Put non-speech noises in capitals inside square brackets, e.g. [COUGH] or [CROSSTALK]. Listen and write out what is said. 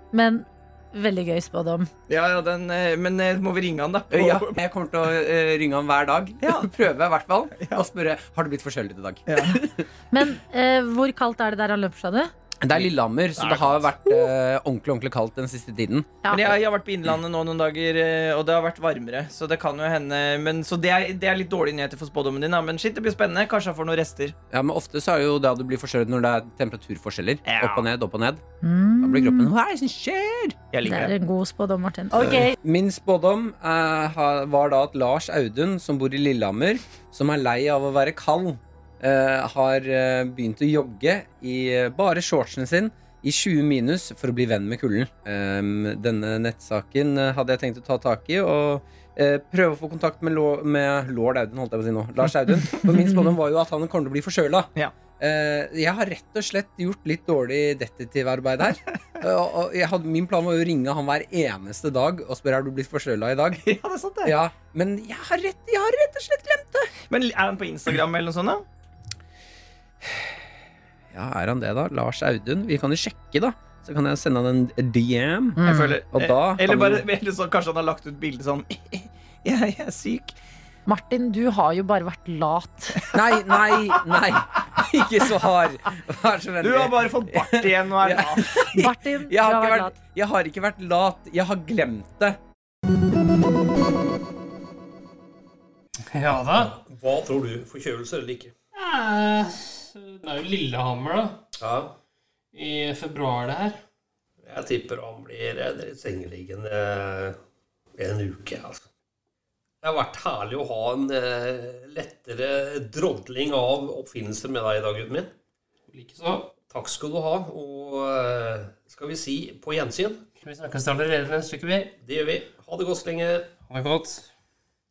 men veldig gøy spådom. Ja, ja, den, eh, men eh, må vi ringe han, da? Ja, jeg kommer til å eh, ringe ham hver dag. Ja. [LAUGHS] Prøve, i hvert fall. Og spørre har du blitt forkjølet i dag. Ja. Men eh, hvor kaldt er det der han løper, sa du? Det er Lillehammer, så det har altså. vært eh, ordentlig ordentlig kaldt den siste tiden. Ja. Men jeg, jeg har vært på Innlandet nå noen dager, eh, og det har vært varmere. Så det kan jo hende men, Så det er, det er litt dårlige nyheter for spådommen din, da. Men shit, det blir spennende. Kanskje han får noen rester. Ja, Men ofte så er det jo da du blir forkjølet når det er temperaturforskjeller. Ja. Opp og ned, opp og ned. Mm, Da blir kroppen Hva er det som skjer? Jeg det liker det. er en god spådom, Martin. Ok, Min spådom eh, ha- var da at Lars Audun, som bor i Lillehammer, som er lei av å være kald, eh, har eh, begynt å jogge i eh, bare shortsen sin i 20 minus for å bli venn med kulden. Em, denne nettsaken eh, hadde jeg tenkt å ta tak i og eh, prøve å få kontakt med, lo med lord Audun, holdt jeg på å si nå. Lars Audun. For min spådom var jo at han kommer til å bli forkjøla. Ja. Eh, jeg har rett og slett gjort litt dårlig detektivarbeid her. Eh, og- og jeg hadde, min plan var jo å ringe han hver eneste dag og spørre har du blitt forkjøla i dag. Ja, det er sant, det. [LAUGHS] Ja, Men jeg har rett, jeg har rett og slett glemt det! Men er han på Instagram eller noe sånt, da? Ja, Er han det, da? Lars Audun? Vi kan jo sjekke, da. Så kan jeg sende han en DM. Jeg føler, Og da eh, eller, kan bare, vi- [LAUGHS] eller så kanskje han har lagt ut bilde sånn [LAUGHS] jeg, jeg er syk. Martin, du har jo bare vært lat. [LAUGHS] [LAUGHS] Nei, nei, nei! Ikke så hard. Vær så Du har vennlig. bare fått bart igjen og er Ja. lat. Martin, du Jeg har har, vært ikke vært, lat. jeg har ikke vært lat. Jeg har glemt det. Ja da. Hva tror du? Forkjølelse eller ikke? Eh, Det er jo Lillehammer, da. Ja, I februar, det her. jeg tipper han blir eh, sengeliggende eh, en uke, altså. Det har vært herlig å ha en eh, lettere drodling av oppfinnelser med deg i dag, gutten min. Likeså. Takk skal du ha, og eh, skal vi si på gjensyn? Vi snakkes allerede en stykke, vi. Det gjør vi. Ha det godt så lenge. Ha det godt.